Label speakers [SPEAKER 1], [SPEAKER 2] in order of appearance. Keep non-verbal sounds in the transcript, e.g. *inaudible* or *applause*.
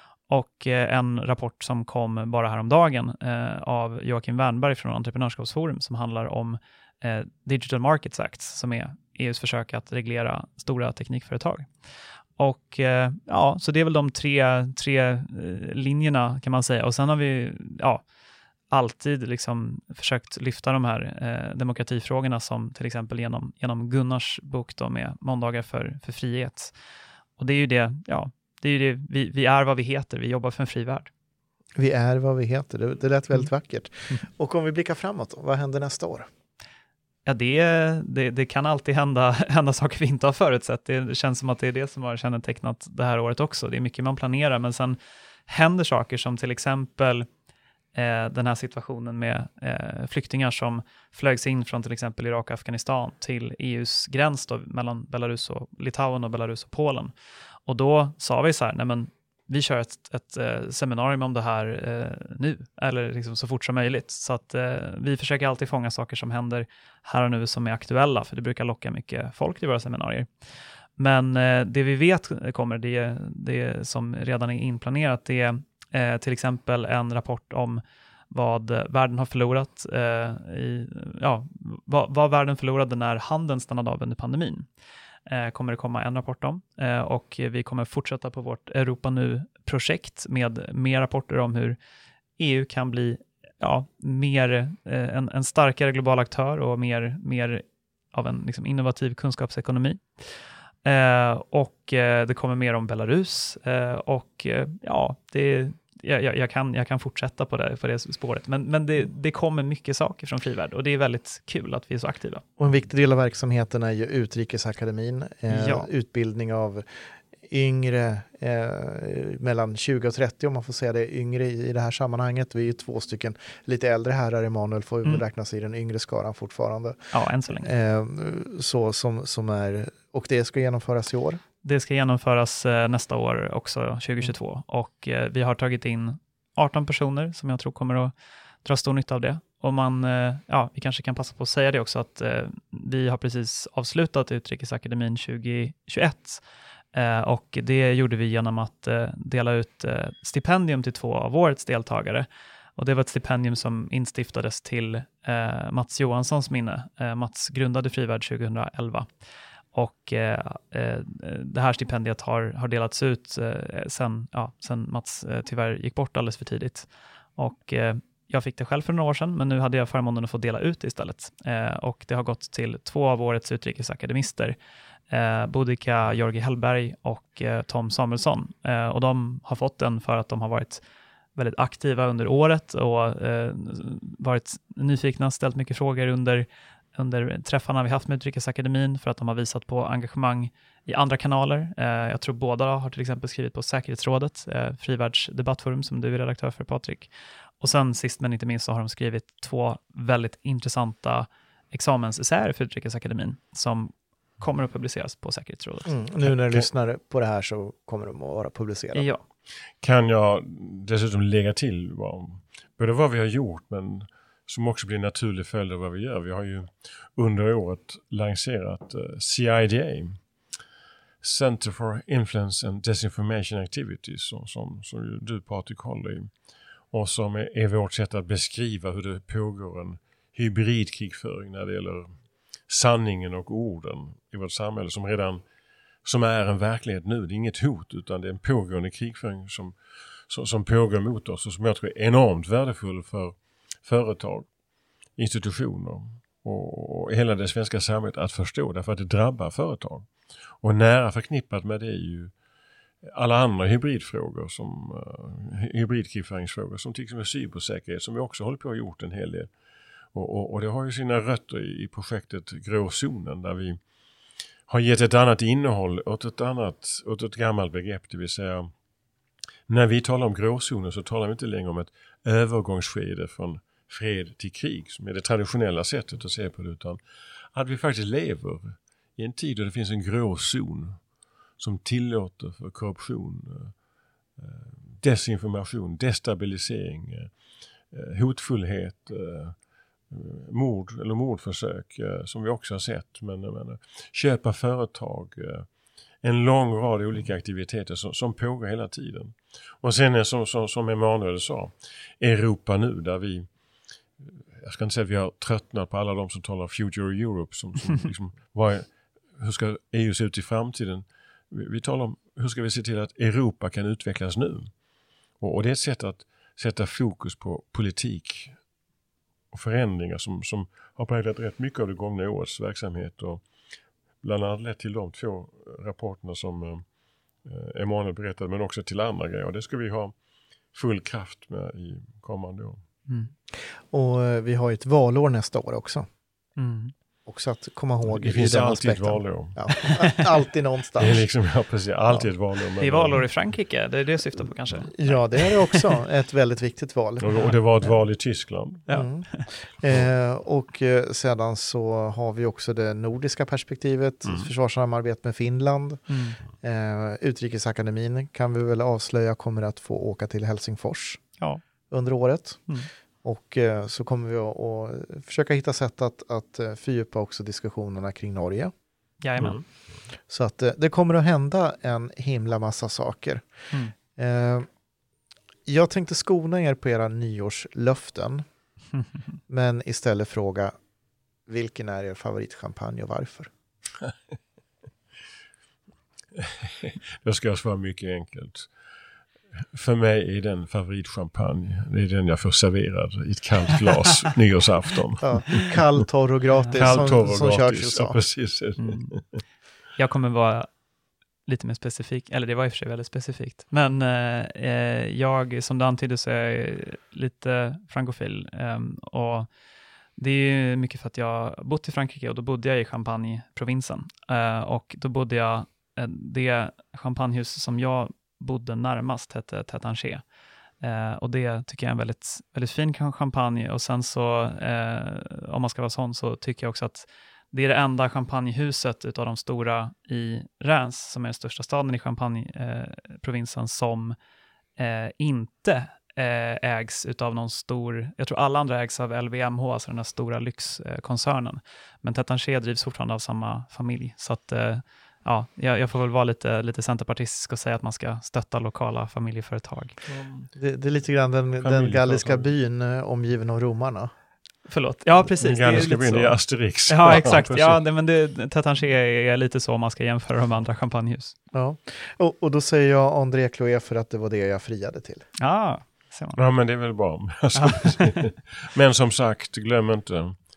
[SPEAKER 1] Och eh, en rapport som kom bara häromdagen eh, av Joakim Wernberg från Entreprenörskapsforum som handlar om eh, Digital Markets Act som är EUs försök att reglera stora teknikföretag. Och eh, ja, så det är väl de tre, tre eh, linjerna kan man säga. Och sen har vi ja, alltid liksom försökt lyfta de här eh, demokratifrågorna som till exempel genom, genom Gunnars bok då med Måndagar för, för frihet. Och det är ju det, ja, det är ju det, vi, vi är vad vi heter, vi jobbar för en fri värld.
[SPEAKER 2] Vi är vad vi heter, det, det lät väldigt vackert. Och om vi blickar framåt, vad händer nästa år?
[SPEAKER 1] Ja, det, det, det, kan alltid hända, *laughs* hända saker vi inte har förutsett. Det känns som att det är det som har kännetecknat det här året också. Det är mycket man planerar, men sen händer saker som till exempel eh, den här situationen med eh, flyktingar som flögs in från till exempel Irak och Afghanistan till EUs gräns då, mellan Belarus och Litauen och Belarus och Polen. Och då sa vi så här, nej men vi kör ett, ett eh, seminarium om det här eh, nu, eller liksom så fort som möjligt. Så att eh, vi försöker alltid fånga saker som händer här och nu som är aktuella, för det brukar locka mycket folk till våra seminarier. Men eh, det vi vet kommer, det, det som redan är inplanerat, det är eh, till exempel en rapport om vad världen har förlorat, eh, i, ja, vad, vad världen förlorade när handeln stannade av under pandemin Eh, kommer det komma en rapport om. Eh, och vi kommer fortsätta på vårt Europa Nu-projekt med mer rapporter om hur EU kan bli ja, mer, eh, en, en, starkare global aktör och mer, mer av en liksom, innovativ kunskapsekonomi. Eh, och eh, det kommer mer om Belarus eh, och eh, ja, det jag, jag, kan, jag kan fortsätta på det, på det spåret. Men, men det, det kommer mycket saker från Frivärd och det är väldigt kul att vi är så aktiva.
[SPEAKER 2] Och en viktig del av verksamheten är ju Utrikesakademin, eh, ja. utbildning av yngre, eh, mellan 20 och 30 om man får säga det, yngre i, i det här sammanhanget. Vi är ju två stycken lite äldre herrar, Emanuel får mm. räknas i den yngre skaran fortfarande.
[SPEAKER 1] Ja, än så länge.
[SPEAKER 2] Eh, så som, som är, och det ska genomföras i år.
[SPEAKER 1] Det ska genomföras eh, nästa år också, 2022. Mm. Och eh, vi har tagit in 18 personer som jag tror kommer att dra stor nytta av det. Och man, eh, ja, vi kanske kan passa på att säga det också, att vi har precis avslutat Utrikesakademin 2021. och det gjorde vi genom att dela ut stipendium till två av årets deltagare. Och det var ett stipendium som instiftades till Mats Johanssons minne. Mats grundade Frivärd 2011. Och eh, eh, det här stipendiet har, har delats ut eh, sen, ja, sen Mats eh, tyvärr gick bort alldeles för tidigt. Och eh, jag fick det själv för några år sedan, men nu hade jag förmånen att få dela ut det istället. Eh, och det har gått till två av årets utrikesakademister, eh, Bodika Jorgi Hellberg och eh, Tom Samuelsson. Eh, och de har fått den för att de har varit väldigt aktiva under året och eh, varit nyfikna, ställt mycket frågor under under träffarna vi haft med Utrikesakademin för att de har visat på engagemang i andra kanaler. Eh, jag tror båda har till exempel skrivit på säkerhetsrådet, eh, Frivärds debattforum som du är redaktör för Patrik. Och sen sist men inte minst så har de skrivit två väldigt intressanta examensessäer för Utrikesakademin som kommer att publiceras på säkerhetsrådet. Mm,
[SPEAKER 2] nu när du lyssnar på det här så kommer de att vara publicerade.
[SPEAKER 1] Ja.
[SPEAKER 3] Kan jag dessutom lägga till både vad vi har gjort men som också blir en naturlig följd av vad vi gör. Vi har ju under året lanserat eh, CIDA, Center for Influence and Disinformation Activities, som, som, som du Patrik håller i. Och som är, är vårt sätt att beskriva hur det pågår en hybridkrigföring när det gäller sanningen och orden i vårt samhälle som redan som är en verklighet nu. Det är inget hot utan det är en pågående krigföring som, som, som pågår mot oss och som jag tror är enormt värdefull för företag, institutioner och hela det svenska samhället att förstå därför att det drabbar företag. Och nära förknippat med det är ju alla andra hybridfrågor som uh, hybridkrigföringsfrågor som till exempel cybersäkerhet som vi också håller på att gjort en hel del. Och, och, och det har ju sina rötter i, i projektet Gråzonen där vi har gett ett annat innehåll åt ett annat, åt ett gammalt begrepp, det vill säga när vi talar om gråzonen så talar vi inte längre om ett övergångsskede från fred till krig som är det traditionella sättet att se på det utan att vi faktiskt lever i en tid då det finns en grå zon som tillåter för korruption, eh, eh, desinformation, destabilisering, eh, hotfullhet, mord eller mordförsök som vi också har sett. Men, men köpa företag, en lång rad olika aktiviteter som, som pågår hela tiden. Och sen är som, som, som Emanuel sa, Europa nu där vi jag ska inte säga att vi har tröttnat på alla de som talar Future Europe. Som, som *laughs* liksom, är, hur ska EU se ut i framtiden? Vi, vi, talar om hur ska vi se till att Europa kan utvecklas nu? Och, och det är ett sätt att sätta fokus på politik och förändringar som, som har präglat rätt mycket av det gångna årets verksamhet och bland annat lett till de två rapporterna som eh, Emanuel berättade men också till andra grejer. Och det ska vi ha full kraft med i kommande år.
[SPEAKER 1] Mm.
[SPEAKER 2] Och eh, vi har ju ett valår nästa år också.
[SPEAKER 1] Mm.
[SPEAKER 2] Också att komma ihåg
[SPEAKER 3] Det
[SPEAKER 2] i
[SPEAKER 3] finns
[SPEAKER 2] den
[SPEAKER 3] alltid ett
[SPEAKER 2] aspekten.
[SPEAKER 3] valår.
[SPEAKER 2] Ja, alltid någonstans. *laughs*
[SPEAKER 3] Det är liksom, ja precis, alltid ett valår. men-
[SPEAKER 1] Det är valår i Frankrike, det är det jag syftar på kanske?
[SPEAKER 2] Ja, det är det också. Ett väldigt viktigt val.
[SPEAKER 3] Och och det var ett val i Tyskland.
[SPEAKER 1] Ja.
[SPEAKER 2] Mm. Eh, och eh, sedan så har vi också det nordiska perspektivet,
[SPEAKER 3] Mm.
[SPEAKER 2] försvarssamarbete med Finland.
[SPEAKER 1] Mm.
[SPEAKER 2] Eh, Utrikesakademin kan vi väl avslöja kommer att få åka till Helsingfors
[SPEAKER 1] Ja.
[SPEAKER 2] Under året.
[SPEAKER 1] Mm.
[SPEAKER 2] Och eh, så kommer vi att, att försöka hitta sätt att, att eh, fördjupa också diskussionerna kring Norge.
[SPEAKER 1] Jajamän.
[SPEAKER 3] Mm.
[SPEAKER 2] Så att eh, det kommer att hända en himla massa saker.
[SPEAKER 1] Mm.
[SPEAKER 2] Eh, jag tänkte skona er på era nyårslöften, *laughs* men istället fråga vilken är er favoritchampagne och varför? *laughs*
[SPEAKER 3] Då ska jag svara mycket enkelt. För mig är den favoritchampagne, det är den jag får serverad i ett kallt glas *laughs* nyårsafton.
[SPEAKER 2] Ja, kall, torr och gratis
[SPEAKER 3] Kall,
[SPEAKER 2] som,
[SPEAKER 3] torr
[SPEAKER 2] som
[SPEAKER 3] och
[SPEAKER 2] Churchill
[SPEAKER 3] gratis. Ja,
[SPEAKER 2] sa.
[SPEAKER 3] precis.
[SPEAKER 1] Mm. *laughs* Jag kommer vara lite mer specifik, eller det var i och för sig väldigt specifikt. Men eh, eh, jag, som du antydde, så är jag lite frankofil. ehm, och det är mycket för att jag har bott i Frankrike och då bodde jag i Champagne-provinsen. Eh, och då bodde jag, eh, det champagnehus som jag bodde närmast hette Tétanger. Eh, och det tycker jag är en väldigt, väldigt fin champagne. Och sen så, eh, om man ska vara sån, så tycker jag också att det är det enda champagnehuset utav de stora i Reims, som är den största staden i Champagne-provinsen, eh, som eh, inte eh, ägs utav någon stor, jag tror alla andra ägs av LVMH, alltså den här stora lyxkoncernen. Men Tétanger drivs fortfarande av samma familj. Så att, eh, ja, jag, jag får väl vara lite, lite centerpartistisk och säga att man ska stötta lokala familjeföretag.
[SPEAKER 2] Det, det är lite grann den, den galliska byn eh, omgiven av romarna.
[SPEAKER 1] Förlåt, ja precis.
[SPEAKER 3] Den galliska byn är Asterix.
[SPEAKER 1] Ja, exakt. Ja, det, men det, Tétanger är lite så om man ska jämföra de andra champagnehus.
[SPEAKER 2] Ja. Och, och då säger jag André Chloé för att det var det jag friade till.
[SPEAKER 1] Ja, ser man.
[SPEAKER 3] Ja, men det är väl bra. *laughs* Men som sagt, glöm inte